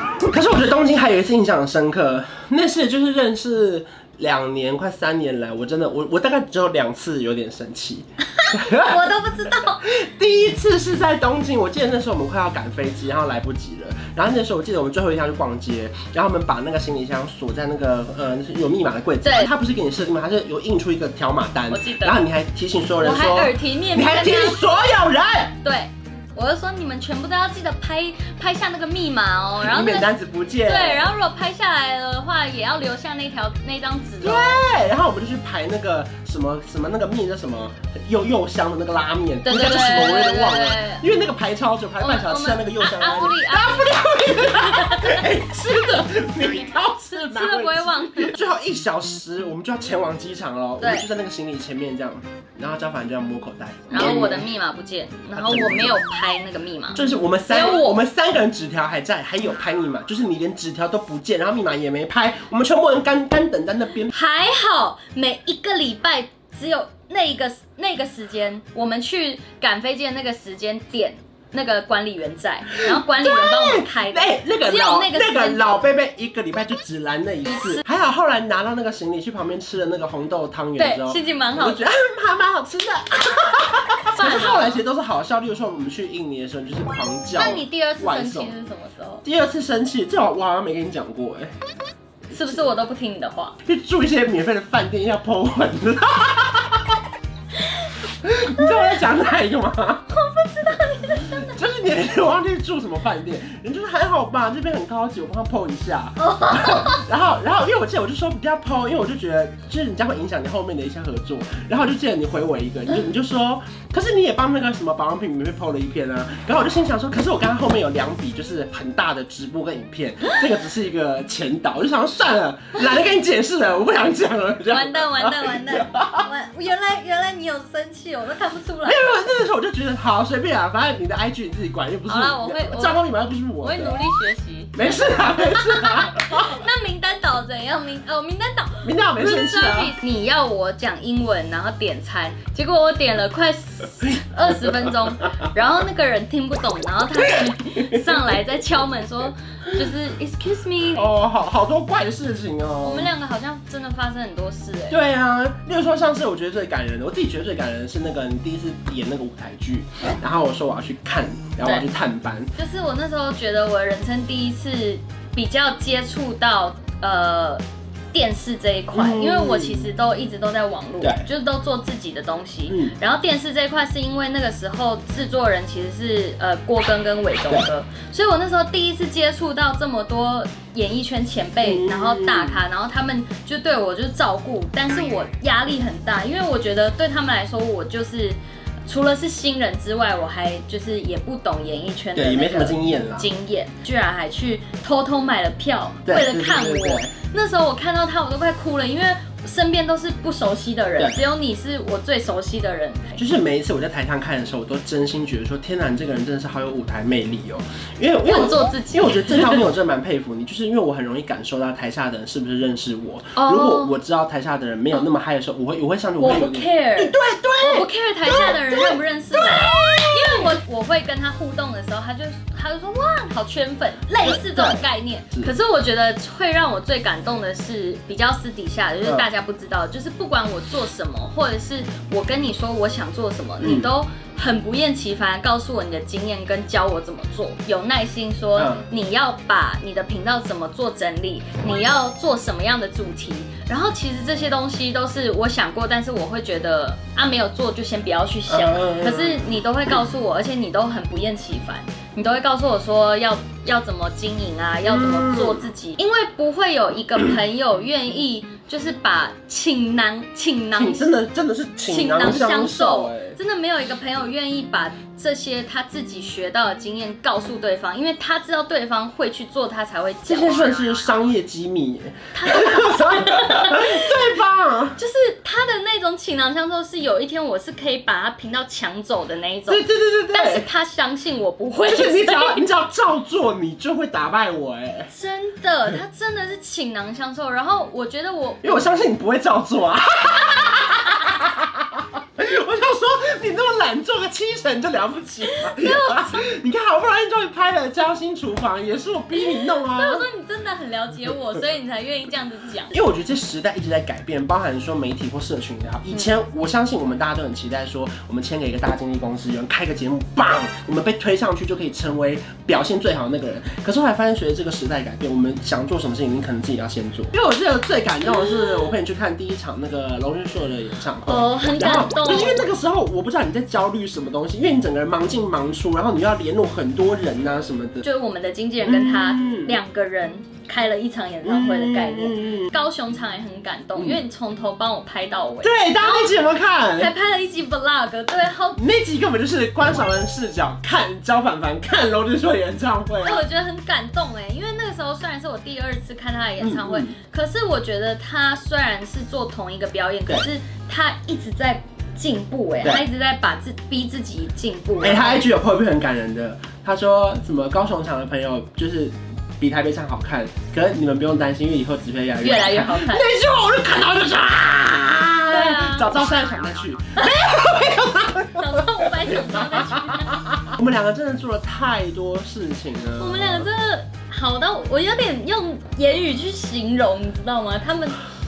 可是我觉得东京还有一次印象很深刻，那是就是认识两年快三年来，我真的我我大概只有两次有点生气。我都不知道， 第一次是在东京，我记得那时候我们快要赶飞机，然后来不及了。然后那时候我记得我们最后一天去逛街，然后我们把那个行李箱锁在那个呃有密码的柜子，对它不是给你设定吗？它是有印出一个条码单，我记得然后你还提醒所有人我还耳说，提面你命还跟提醒他所有人，对，我就说你们全部都要记得拍拍下那个密码哦，然后你那免个单子不见，对，然后如果拍下来的话，也要留下那条那张纸对，哦。哎然后我们就去排那个什么什么那个面叫什么柚柚香的那个拉面，对那叫对做什么我有点忘对了对对，因为那个排超久，排半小时吃到那个柚香阿拉阿芙面，丽啊阿芙丽哎吃的你倒是蛮吃了不会忘。最后一小时，我们就要前往机场了。我对们就在那个行李前面这样，然后张凡就要摸口袋，然后我的密码不见，然后我没有拍那个密码，就是我们三只有我我们三个人纸条还在，还有拍密码，就是你连纸条都不见，然后密码也没拍，我们全部人干干等在那边。还好每一个礼拜只有那一个那个时间，我们去赶飞机的那个时间点。那个管理员在，然后管理员帮我们开的，哎，那个只老有那个那时个间老贝贝一个礼拜就只来那一 次，还好后来拿到那个行李去旁边吃了那个红豆汤圆之后对，，心情蛮好我的。觉得嗯还蛮好 吃的。可算是了后来其实都是好笑，例如说我们去印尼的时候，你就是狂叫。那你第二次外生气送是什么时候？第二次生气，这我我好像没跟你讲过哎、是不是我都不听你的话？去住一些免费的饭店要破文？你知道我在讲哪一个吗？我不知道你在讲哪。就是你人忘记住什么饭店，人就是还好吧，这边很高级，我帮他 PO 一 下。然后，然后，因为我记得我就说不要 PO，因为我就觉得就是你这样会影响你后面的一些合作。然后我就记得你回我一个， 你就你就说，可是你也帮那个什么保养品免费 PO 了一篇啊。然后我就心想说，可是我刚刚后面有两笔就是很大的直播跟影 片，这个只是一个前导，我就想说算了，懒得跟你解释了，我不想讲了。这样完蛋完蛋完蛋！完，原来原来你有生气，我都看不出来没。有没有，那个时候我就觉得好随便啊，反正你的 IG 你自己管，又不是好啦我会我账号密码又不是我我会努的，力学习。没事啊，没事啊，那名单导怎样？名哦，名单导明天我没生气啊。你要我讲英文，然后点餐，结果我点了快二十分 钟，然后那个人听不懂，然后他上来再敲门说，就是 Excuse me，哦，好好多怪事情我哦们。两个好像真的发生很多事哎、对啊，例如说上次我觉得最感人的，我自己觉得最感人的是那个你第一次演那个舞台剧，然后我说我要去看，然后我要去探班，就是我那时候觉得我人生第一次比较接触到呃电视这一块，嗯因为我其实都一直都在网络对，就是都做自己的东西。嗯然后电视这一块是因为那个时候制作人其实是呃郭庚跟伟忠哥，所以我那时候第一次接触到这么多演艺圈前辈，嗯然后大咖，然后他们就对我就是照顾，但嗯是我压力很大，因为我觉得对他们来说我就是。除了是新人之外，我还就是也不懂演艺圈的、那对，也没什么个经验啦。经验，居然还去偷偷买了票，对为了看对对对我对。那时候我看到他，我都快哭了，因为身边都是不熟悉的人，对只有你是我最熟悉的人。就是每一次我在台上看的时候，我都真心觉得说，天哪，你这个人真的是好有舞台魅力哦、因为因为很做自己因为我觉得这方面我真的蛮佩服你，就是因为我很容易感受到台下的人是不是认识我。哦如果我知道台下的人没有那么嗨的时候，我会我会上去，我会不有点 care，对对我不 care 台下的人认不认识我，因为我我会跟他互动的时候，他就他就说哇好圈粉，类似这种概念对。是可是我觉得会让我最感动的是比较私底下的，就是嗯大家不知道，就是不管我做什么，或者是我跟你说我想做什么，嗯你都。很不厌其烦地告诉我你的经验跟教我怎么做，有耐心说嗯你要把你的频道怎么做整理，你要做什么样的主题，然后其实这些东西都是我想过，但是我会觉得啊没有做就先不要去想，嗯嗯嗯可是你都会告诉我，而且你都很不厌其烦，你都会告诉我说要要怎么经营嗯啊，要怎么做自己，因为不会有一个朋友愿意就是把倾囊倾囊你真的真的是倾囊相授哎、真的没有一个朋友愿意把这些他自己学到的经验告诉对方，因为他知道对方会去做，他才会啊这讲。些算是商业机密、欸， 对吧？就是他的那种倾囊相授，是有一天我是可以把他频道抢走的那一种对，对对对但是对，他相信我不会。就是你只要你只要照做，你就会打败我哎、真的，他真的是倾囊相授。然后我觉得我因为我相信你不会照做啊。 我想说，你那么懒，做个七成就了不起了。你看，好不容易终于拍了《交心厨房》，也是我逼你弄我啊。说你真的很了解我，所以你才愿意这样子讲。 因为我觉得这时代一直在改变，包含说媒体或社群也好。以前我相信我们大家都很期待说，我们签给一个大经纪公司，有人开个节目，棒，我们被推上去就可以成为表现最好的那个人。可是后来发现，随着这个时代改变，我们想做什么事情，你可能自己要先做。因为我记得最感动的是，我陪你去看第一场那个龙俊硕的演唱会。哦，很然后感动。因为那个时候我不知道你在焦虑什么东西，因为你整个人忙进忙出，然后你又要联络很多人啊什么的，就是我们的经纪人跟他嗯两个人开了一场演唱会的概嗯念。嗯嗯高雄场也很感动，嗯因为你从头帮我拍到尾，对，大家那集有没有还看？拍了一集 vlog，对，好，那集根本就是观赏人视角，看焦凡凡看罗志硕演唱会那啊。我觉得很感动哎，因为那个时候虽然是我第二次看他的演唱会，嗯嗯可是我觉得他虽然是做同一个表演，可对是他一直在进步哎，对他一直在把自逼自己进步。欸哎、他 IG 有 po 一篇很感人的，他说什么高雄场的朋友就是比台北场好看，可是你们不用担心，因为以后只会越来越越来越好看。好看。那句话我就看到就是啊，对啊找赵善想再去。早上五百场然后再去，我们两个真的做了太多事情了。我们两个真的好到我有点用言语去形容，你知道吗？他们